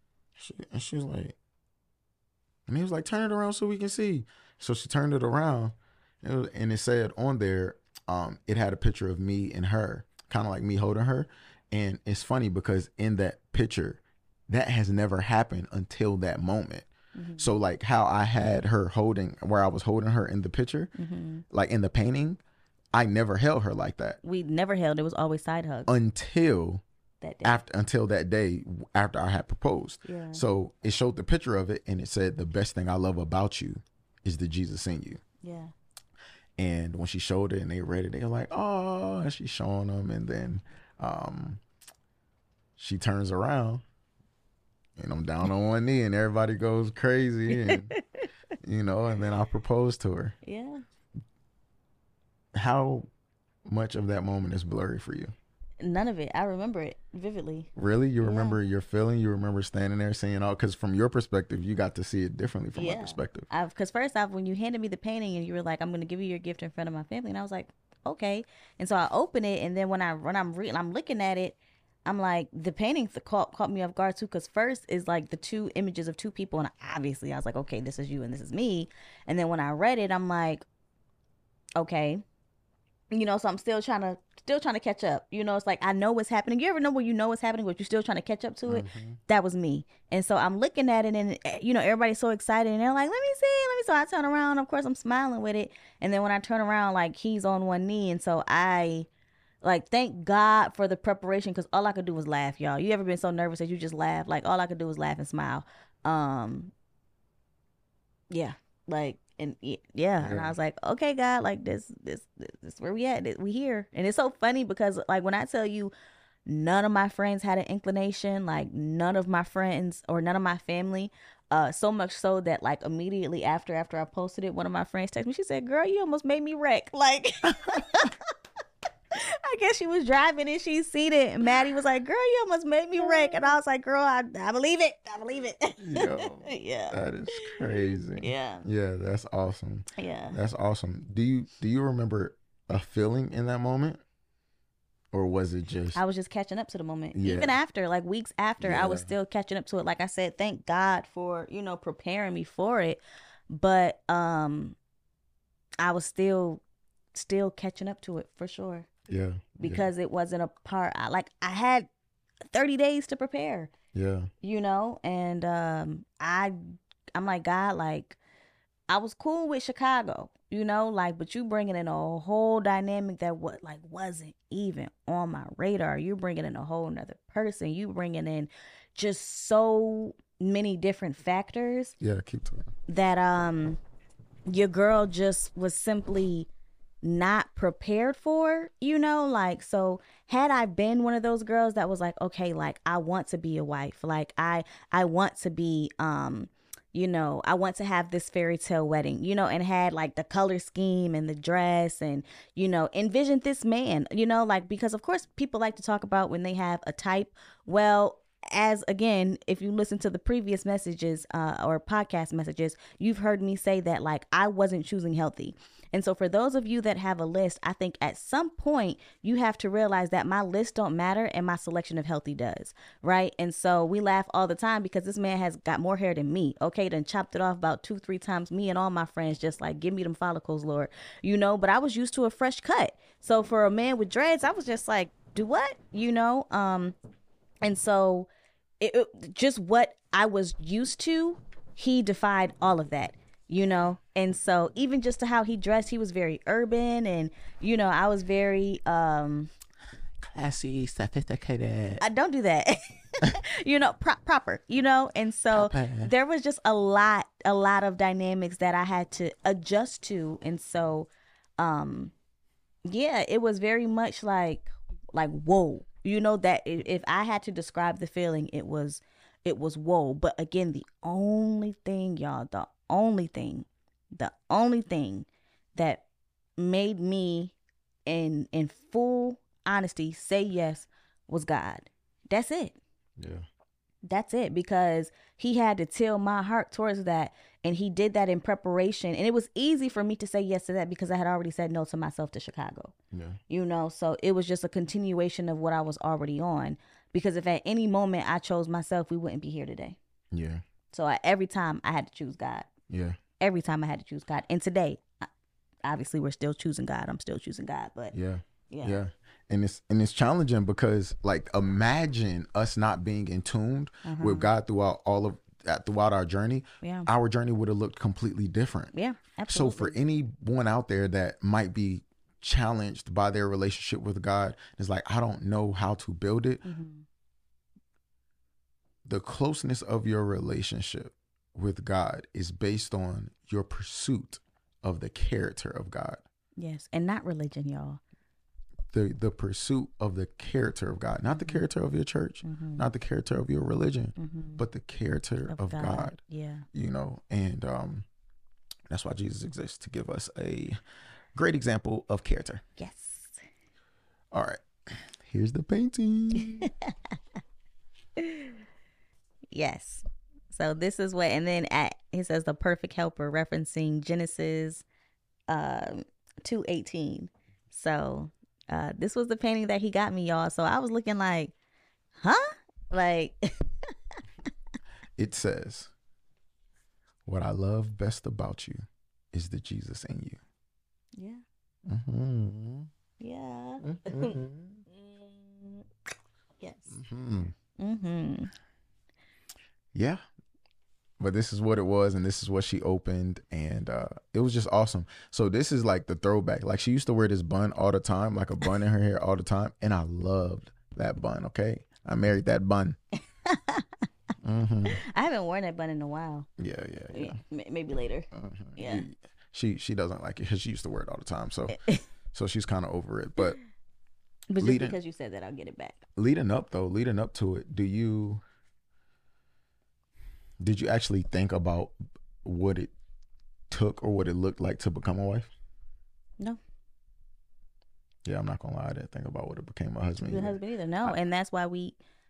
She, and she was like, and he was like, turn it around so we can see. So she turned it around and it, was, and it said on there, um, it had a picture of me and her, kind of like me holding her. And it's funny because in that picture, that has never happened until that moment. Mhm. So like how I had her holding where I was holding her in the picture, Mhm. like in the painting, I never held her like that We never held. It was always side hugs until that day. after until that day after I had proposed. yeah. So it showed the picture of it and it said the best thing I love about you is the Jesus in you. yeah. And when she showed it and they read it, they were like, oh, and she's showing them. And then um, she turns around and I'm down on one knee and everybody goes crazy. And, you know, and then I propose to her. Yeah. How much of that moment is blurry for you? None of it. I remember it vividly. Really? You Yeah. remember your feeling? You remember standing there saying, oh, because from your perspective, you got to see it differently from my perspective. I've because first off, when you handed me the painting and you were like, "I'm going to give you your gift in front of my family," and I was like, "Okay." And so I open it, and then when I when I'm reading, I'm looking at it. I'm like, the painting caught caught me off guard too, because first is like the two images of two people, and obviously I was like, okay, this is you and this is me. And then when I read it, I'm like, okay, you know, so I'm still trying to still trying to catch up. You know, it's like I know what's happening. You ever know when you know what's happening, but you're still trying to catch up to it? That was me. And so I'm looking at it, and eh, you know, everybody's so excited, and they're like, "Let me see, let me." So I turn around. Of course, I'm smiling with it, and then when I turn around, like he's on one knee, and so I. Like, thank God for the preparation because all I could do was laugh, y'all. You ever been so nervous that you just laugh? Like, all I could do was laugh and smile. Um, yeah, like, and y- yeah, and I was like, okay, God, like this, this, this, this where we at? We here, and it's so funny because, like, when I tell you, none of my friends had an inclination, like, none of my friends or none of my family. Uh, so much so that like immediately after after I posted it, one of my friends texted me. She said, "Girl, you almost made me wreck." Like, I guess she was driving and she seen it. And Maddie was like, "Girl, you almost made me wreck," and I was like, "Girl, I, I believe it. I believe it." Yo, yeah, that is crazy. yeah, Yeah, that's awesome. yeah. That's awesome. Do you do you remember a feeling in that moment, or was it just I was just catching up to the moment. Yeah. Even after, like weeks after, I was still catching up to it. Like I said, thank God for, you know, preparing me for it. But um I was still still catching up to it for sure. Yeah Because it wasn't a part I like I had 30 days to prepare, yeah. you know, and um I I'm like God like I was cool with Chicago, you know, like, but you bringing in a whole dynamic that what like wasn't even on my radar. You bringing in a whole nother person. You bringing in just so many different factors yeah keep talking. that um your girl just was simply not prepared for, you know, like so had I been one of those girls that was like, okay, like I want to be a wife, like I I want to be um you know, I want to have this fairy tale wedding, you know, and had like the color scheme and the dress and, you know, envisioned this man, you know, like because of course people like to talk about when they have a type. Well, as again, if you listen to the previous messages uh, or podcast messages, you've heard me say that like I wasn't choosing healthy. And so for those of you that have a list, I think at some point you have to realize that my list don't matter and my selection of healthy does, right? And so we laugh all the time because this man has got more hair than me. Okay, then chopped it off about two, three times. Me and all my friends just like give me them follicles, Lord, you know. But I was used to a fresh cut. So for a man with dreads, I was just like, do what, you know? Um, and so it, it just what I was used to. He defied all of that you know? And so even just to how he dressed he was very urban and you know i was very um classy sophisticated. I don't do that. You know pro- proper you know? And so Proper. there was just a lot a lot of dynamics that i had to adjust to. And so um yeah it was very much like like whoa. You know that if i had to describe the feeling it was it was whoa. But again the only thing y'all the only thing the only thing that made me in in full honesty say yes was god. That's it. Yeah. That's it because he had to till my heart towards that and he did that in preparation. And it was easy for me to say yes to that because i had already said no to myself to chicago. Yeah. You know so it was just a continuation of what i was already on because if at any moment i chose myself we wouldn't be here today. Yeah. So I, every time i had to choose god yeah. Every time i had to choose god. And today obviously we're still choosing god. I'm still choosing god but yeah. yeah, yeah. And it's and it's challenging because like imagine us not being in tuned Uh-huh. with god throughout all of uh, throughout our journey. Yeah. Our journey would have looked completely different. Yeah absolutely. so for anyone out there that might be challenged by their relationship with god it's like i don't know how to build it. Mhm. the closeness of your relationship with god is based on your pursuit of the character of god yes and not religion y'all the the pursuit of the character of God, not the character of your church, Mhm. not the character of your religion, Mhm. but the character of, God. yeah You know, and um, that's why Jesus exists to give us a great example of character. yes All right, here's the painting. Yes. So this is what, and then at it says the perfect helper, referencing Genesis um two eighteen. So uh this was the painting that he got me, y'all. So I was looking like, huh? Like it says, "What I love best about you is the Jesus in you." Yeah. Mm-hmm. Yeah. Mm-hmm. yes. hmm Mm-hmm. Yeah. But this is what it was, and this is what she opened, and uh, it was just awesome. So this is like the throwback. Like she used to wear this bun all the time, like a bun in her hair all the time, and I loved that bun. Okay, I married that bun. hmm I haven't worn that bun in a while. Yeah, yeah, yeah. Yeah, maybe later. Mhm. Yeah. She she doesn't like it because she used to wear it all the time. So so she's kind of over it. But But just Leading- because you said that, I'll get it back. leading up though, leading up to it, do you did you actually think about what it took or what it looked like to become a wife? No. Yeah, I'm not gonna lie, I didn't think about what it became a husband. Either. husband either. No. And that's why we